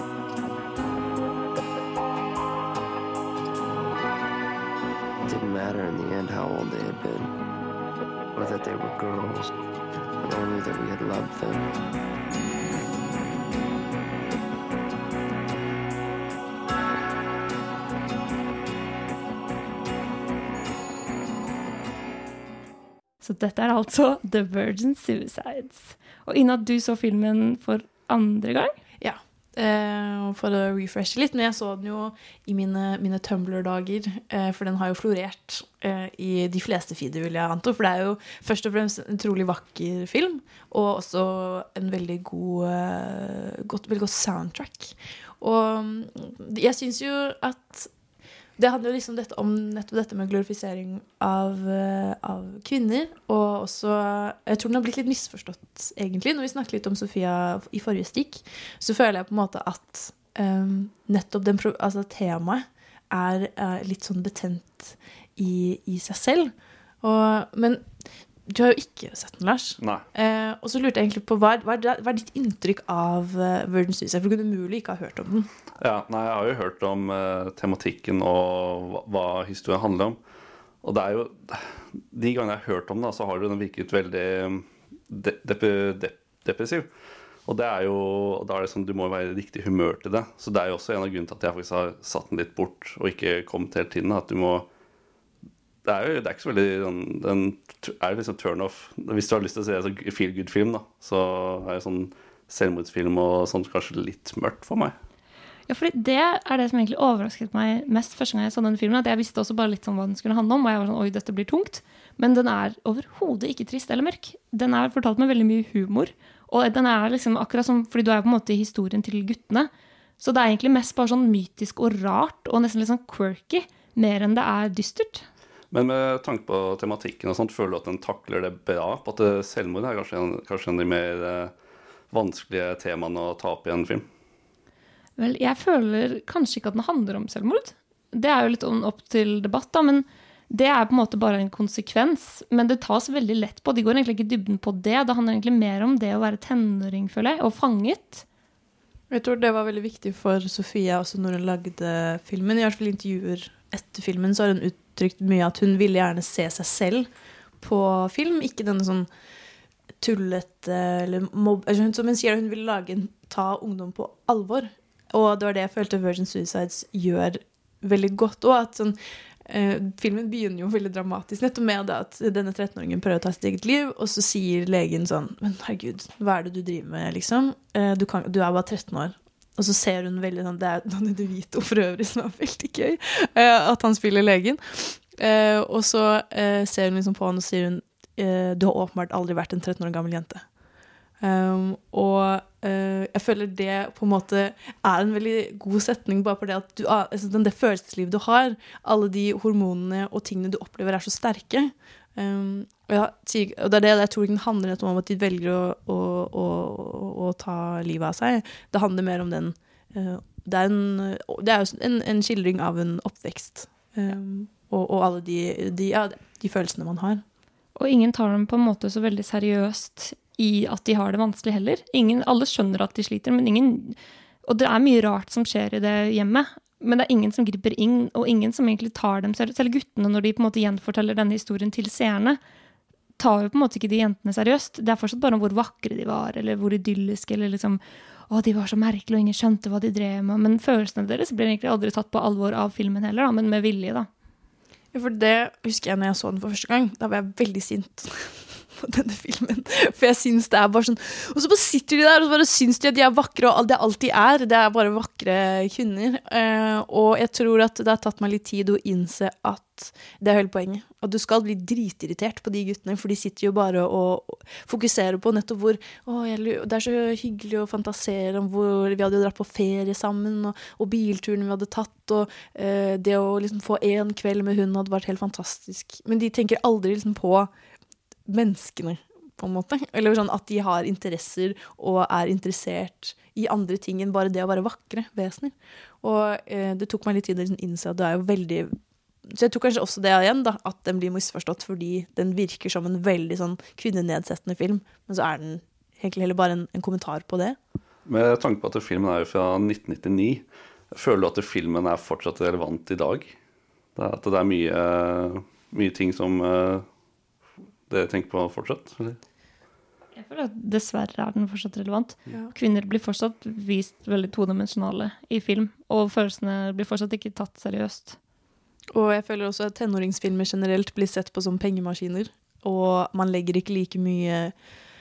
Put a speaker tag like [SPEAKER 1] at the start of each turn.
[SPEAKER 1] Didn't matter in the end how old they had been, or that they were girls, but only that we had loved them.
[SPEAKER 2] Så dette er altså The Virgin Suicides. Og Ina, du så filmen for andre gang?
[SPEAKER 3] Eh, for å refreshe litt. Men jeg så den jo i mine, mine Tumblr-dager, eh, for den har jo florert eh, i de fleste feeder, vil jeg anta. For det er jo først og fremst en utrolig vakker film, og også en veldig god, godt, veldig godt soundtrack. Og mm, jeg syns jo at det handler jo liksom dette om nettopp dette med glorifisering av, eh, av kvinner. Og også Jeg tror den har blitt litt misforstått, egentlig. Når vi snakket litt om Sofia i forrige stikk, så føler jeg på en måte at um, nettopp den, altså temaet er er litt sånn betent i, i seg selv. Og, men du har jo ikke sett den, Lars. Eh, og så lurte jeg egentlig på hva, hva, hva er ditt inntrykk av uh, Virgin Suicide? For du kunne umulig ikke ha hørt om den.
[SPEAKER 4] Ja, nei, jeg har jo hørt om uh, tematikken og hva, hva historien handler om. Og det er jo De gangene jeg har hørt om den, så har den virket veldig mm, de, dep, depressiv. Og det er jo da er det sånn, Du må være i riktig humør til det. Så det er jo også en av grunnene til at jeg faktisk har satt den litt bort og ikke kommet helt den. At du må Det er jo det er ikke så veldig den, Den er liksom turnoff. Hvis du har lyst til å se en sånn feel good-film, da, så er det sånn selvmordsfilm og sånt kanskje litt mørkt for meg.
[SPEAKER 2] Ja, fordi Det er det som egentlig overrasket meg mest første gang jeg så den filmen. At jeg visste også bare litt sånn hva den skulle handle om. Og jeg var sånn, oi, dette blir tungt. Men den er overhodet ikke trist eller mørk. Den er fortalt med veldig mye humor. Og den er liksom akkurat som, fordi du er på en måte i historien til guttene. Så det er egentlig mest bare sånn mytisk og rart og nesten litt sånn quirky. Mer enn det er dystert.
[SPEAKER 4] Men med tanke på tematikken og sånt, føler du at den takler det bra? På at selvmord er kanskje en, kanskje en av de mer eh, vanskelige temaene å ta opp i en film?
[SPEAKER 2] Vel, jeg føler kanskje ikke at den handler om selvmord. Det er jo litt opp til debatt, da. Men det er på en måte bare en konsekvens. Men det tas veldig lett på. De går egentlig ikke i dybden på det. Det handler egentlig mer om det å være tenåring, føler jeg, og fanget.
[SPEAKER 3] Jeg tror det var veldig viktig for Sofia også når hun lagde filmen. I hvert fall intervjuer etter filmen så har hun uttrykt mye at hun ville gjerne se seg selv på film. Ikke denne sånn tullete eller mobb... Som hun sier, hun ville lage en, ta ungdom på alvor. Og det var det jeg følte Virgin Suicides gjør veldig godt. At sånn eh, Filmen begynner jo veldig dramatisk nettopp med det at denne 13-åringen prøver å ta sitt eget liv, og så sier legen sånn Men herregud, hva er det du driver med, liksom? Eh, du, kan, du er bare 13 år. Og så ser hun veldig sånn Det er Danny DeVito for øvrig, som er veldig gøy. eh, at han spiller legen. Eh, og så eh, ser hun liksom på han og sier hun Du har åpenbart aldri vært en 13 år gammel jente. Um, og uh, jeg føler det på en måte er en veldig god setning, bare det at du, ah, altså, det følelseslivet du har, alle de hormonene og tingene du opplever, er så sterke. Um, og, og det er det jeg tror den handler om at de velger å, å, å, å ta livet av seg. Det handler mer om den uh, Det er, en, det er jo en, en skildring av en oppvekst. Um, og, og alle de, de, ja, de følelsene man har.
[SPEAKER 2] Og ingen tar dem på en måte så veldig seriøst i at de har det vanskelig heller. Ingen, alle skjønner at de sliter, men ingen Og det er mye rart som skjer i det hjemmet. Men det er ingen som griper inn, og ingen som egentlig tar dem selv. Selv guttene, når de på en måte gjenforteller denne historien til seerne, tar jo på en måte ikke de jentene seriøst. Det er fortsatt bare om hvor vakre de var, eller hvor idylliske, eller liksom å, de var så merkelige, og ingen skjønte hva de drev med. Men følelsene deres blir egentlig aldri tatt på alvor av filmen heller, da, men med vilje, da.
[SPEAKER 3] Ja, for det husker jeg når jeg så den for første gang. Da var jeg veldig sint denne filmen. For jeg syns det er bare sånn Og så bare sitter de der og så bare syns de at de er vakre, og det er alt de er. Det er bare vakre kvinner. Eh, og jeg tror at det har tatt meg litt tid å innse at det er hele poenget. At du skal bli dritirritert på de guttene, for de sitter jo bare og fokuserer på nettopp hvor å, Det er så hyggelig å fantasere om hvor vi hadde dratt på ferie sammen, og, og bilturen vi hadde tatt, og eh, det å liksom få én kveld med hun hadde vært helt fantastisk. Men de tenker aldri liksom på menneskene på en måte. Eller sånn at de har interesser og er interessert i andre ting enn bare det å være vakre vesener. Og eh, det tok meg litt tid å liksom innse at det er jo veldig Så jeg tror kanskje også det igjen, da, at den blir misforstått fordi den virker som en veldig sånn kvinnenedsettende film, men så er den egentlig heller bare en, en kommentar på det.
[SPEAKER 4] Med tanke på at filmen er jo fra 1999, føler du at filmen er fortsatt relevant i dag? Det er, at det er mye, mye ting som uh, dere tenker på fortsatt? Eller?
[SPEAKER 2] Jeg føler at dessverre er den fortsatt relevant.
[SPEAKER 3] Ja.
[SPEAKER 2] Kvinner blir fortsatt vist veldig todimensjonale i film, og følelsene blir fortsatt ikke tatt seriøst.
[SPEAKER 3] Og jeg føler også at tenåringsfilmer generelt blir sett på som pengemaskiner. Og man legger ikke like mye,